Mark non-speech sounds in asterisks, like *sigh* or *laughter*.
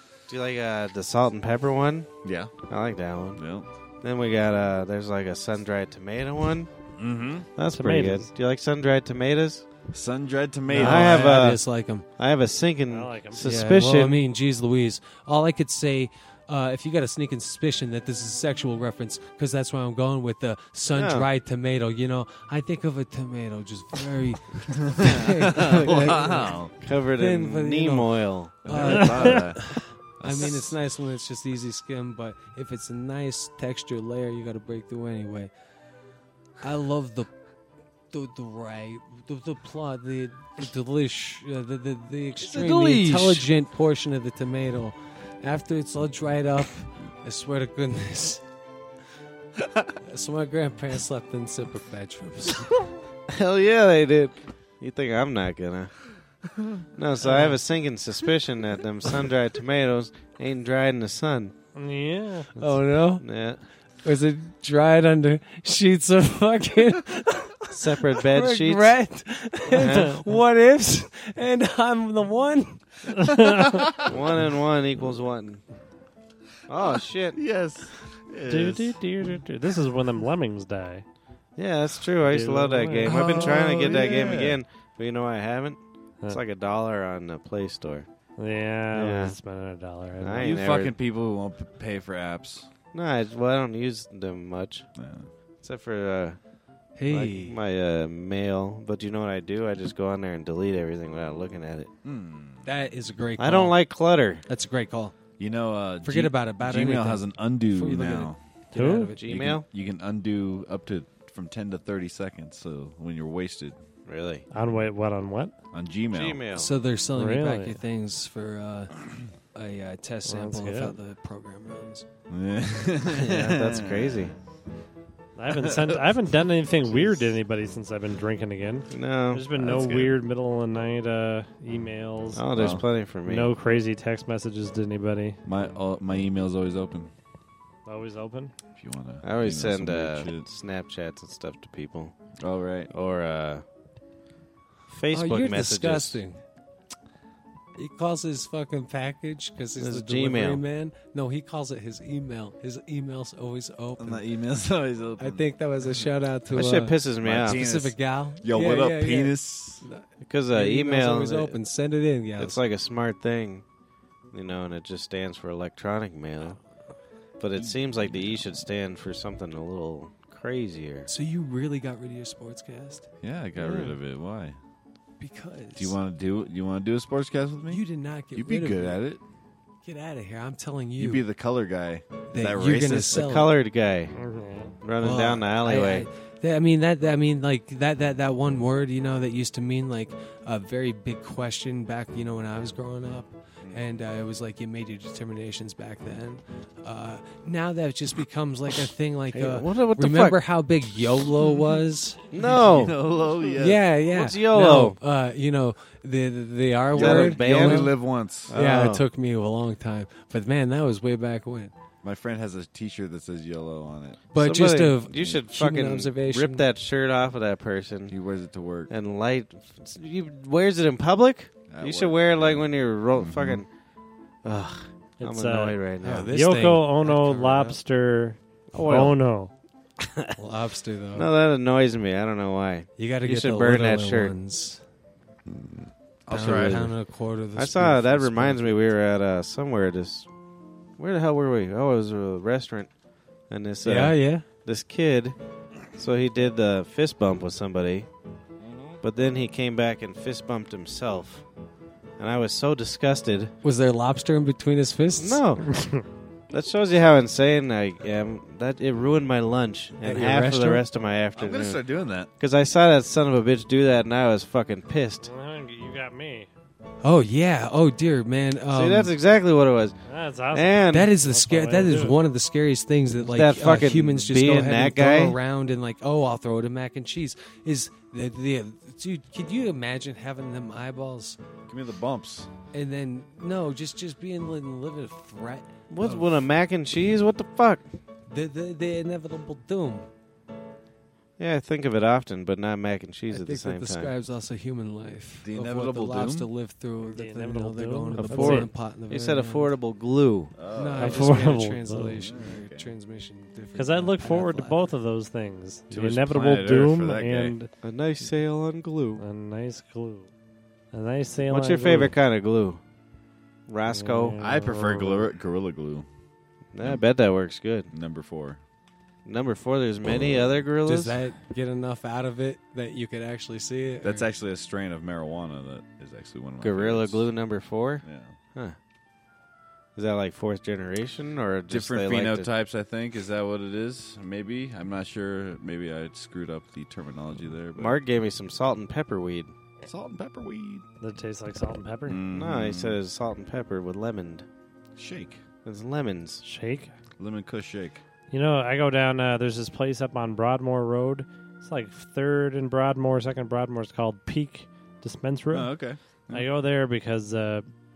Do you like uh, the salt and pepper one? Yeah. I like that one. No. Then we got, uh, there's like a sun dried tomato one. Mm-hmm. That's pretty Tomatoes. good. Do you like sun dried tomatoes? Sun dried No, tomato. I have, I uh, dislike him. I have a sinking I like 'em. Yeah, suspicion. Yeah, well, I mean, geez, Louise. All I could say. Uh, if you got a sneaking suspicion that this is a sexual reference, because that's where I'm going with the sun-dried tomato. You know, I think of a tomato just *laughs* very. *laughs* wow. covered Thin, in but, you neem know, oil. *laughs* I *laughs* never uh, thought of that. I mean, *laughs* it's nice when it's just easy skim, but if it's a nice texture layer, you got to break through anyway. I love the the the right the, the plot the the delish uh, the, the the extremely delish. intelligent portion of the tomato after it's all dried up. I swear to *laughs* goodness. so my grandparents slept in separate bedrooms. Hell yeah, they did. You think I'm not gonna? No, so I have a sinking suspicion that them sun-dried tomatoes ain't dried in the sun. Yeah. oh no! Yeah, Was it dried under sheets *laughs* of fucking separate bed sheets. *laughs* regret? Uh-huh. *laughs* what ifs, and I'm the one. One and one equals one. Oh shit! yes. Do, do, do, do, do. This is when them lemmings die. Yeah, that's true. I used to love that game. I've been trying to get that game Oh, yeah. again, but you know what I haven't. It's Huh. like a dollar on the Play Store. Yeah, Yeah. it's been a dollar. I I you ain't never- fucking people who won't p- pay for apps. No, I, well, I don't use them much Yeah. except for. uh Hey, like my uh, mail. But you know what I do? I just go on there and delete everything without looking at it. Hmm. that is a great. Call. I don't like clutter. That's a great call. You know, uh, Forget G- about it, about Gmail anything. has an undo Before you look at now. Get Who? out of it. You can- Gmail, You can, undo up to from ten to thirty seconds. So when you're wasted really? On wait, what on what? on Gmail, Gmail. So they're selling you back Really? your things for uh, a uh, test Well, that's sample good. without the program runs. yeah, *laughs* that's crazy. I haven't sent. I haven't done anything weird to anybody since I've been drinking again. No, There's been no that's good. weird middle of the night uh, emails. oh, there's Well, plenty for me. no crazy text messages to anybody. *laughs* my all my email's always open. Always open. If you wanna, I always email send some uh, weird shit. Snapchats and stuff to people All right. *laughs* or uh, Facebook oh, you're messages. disgusting. He calls his fucking package because he's His the delivery Gmail. man. No, he calls it his email. His email's always open. And the email's *laughs* always open. I think that was a shout out to That uh, shit pisses me off Martin- Pacific Gal. Yo, Yeah, what up, yeah, yeah. penis? because Your uh, email's email always open. Send it in, guys. It's like a smart thing, you know, and it just stands for electronic mail. But it seems like the E should stand for something a little crazier. so you really got rid of your sportscast Yeah, I got rid of it. Why? because Do you want to do? You want to do a sportscast with me? you did not get You'd be rid good of at it. Get out of here! I'm telling you, You'd be the color guy. that that you're gonna racist? sell it. Colored guy Mhm. running Well, down the alleyway. I, I, that- I mean that, that. I mean like that. That that one word, you know, that used to mean like a very big question back, you know, when I was growing up, and uh, it was like you made your determinations back then. Uh, now that just becomes like a thing. Like, Hey, uh, what- what the remember fuck? how big YOLO was? *laughs* no, Hello, yes. Yeah, yeah. What's YOLO? No, uh, you know the the, the R that a word. band? You only YOLO. live once. Yeah, Oh. it took me a long time, but man, that was way back when. My friend has a T-shirt that says yellow on it. But just Somebody- of you should human fucking observation. rip that shirt off of that person He wears it to work. and light. You wears it in public. At you should work. wear it like when you're ro- Mm-hmm. fucking. Ugh, I'm It's, uh, annoyed right now. Oh, this thing- Yoko Ono Cover it up. lobster Oil. Ono. *laughs* lobster though. No, that annoys me. I don't know why. You got to You get should the burn littler that shirt. ones. I'll Pound- try it. pound and a quarter of the I saw spoon- that spoon. reminds me we were at uh, somewhere this where the hell were we? Oh, it was a restaurant and this uh, yeah, yeah. this kid so he did the fist bump with somebody. Mm-hmm. But then he came back and fist bumped himself. And I was so disgusted. Was there lobster in between his fists? *laughs* No. that shows you how insane I am. That it ruined my lunch At and your half of restaurant? the rest of my I'm gonna afternoon. start doing that. Cuz I saw that son of a bitch do that and I was fucking pissed. You got me. Oh yeah. Oh dear, man. Um, See, that's exactly what it was. That's *laughs* awesome. And that is the That's the scare. way That to is do it. one of the scariest things that like That uh, fucking humans just go being ahead and that guy. throw around and like, oh, I'll throw it in mac and cheese. Is the, the dude? Could you imagine having them eyeballs Give me the bumps. and then no, just just being living a threat. What's of with a mac and cheese? What the fuck? the, the the inevitable doom? Yeah, I think of it often, but not mac and cheese I at the think same that time. describes also human life. The of what inevitable the doom? lives to live through. that The they- you know, inevitable they're doom? going to the Afford- boiling pot. in the You very said end. affordable glue. No, Oh. *laughs* I just made Affordable a doom. translation or transmission difference. Because I in look the forward to path both of those things: Too the much inevitable planet Earth for doom that guy. and A nice sale on glue. a nice glue, a nice saline. What's your Uh, glue. favorite kind of glue? Roscoe. Yeah. I Oh. prefer glor- Gorilla Glue. I bet that works good. Number four. Number four, there's many other life. gorillas. Does that get enough out of it that you could actually see it? That's or- actually a strain of marijuana that is actually one of my Gorilla favorites. glue number four? Yeah. Is that like fourth generation or just Different they like to- phenotypes, I think. Is that what it is? Maybe. I'm not sure. Maybe I screwed up the terminology there. But Mark gave me some salt and pepper weed. Salt and pepper weed. That tastes like salt and Mm. pepper. No, he said it's salt and pepper with lemon. shake. It's lemons. Shake. Lemon kush shake. You know, I go down. Uh, there's this place up on Broadmoor Road. It's like third and Broadmoor, second Broadmoor. It's called Peak Dispensary. Oh, okay. I go there because uh,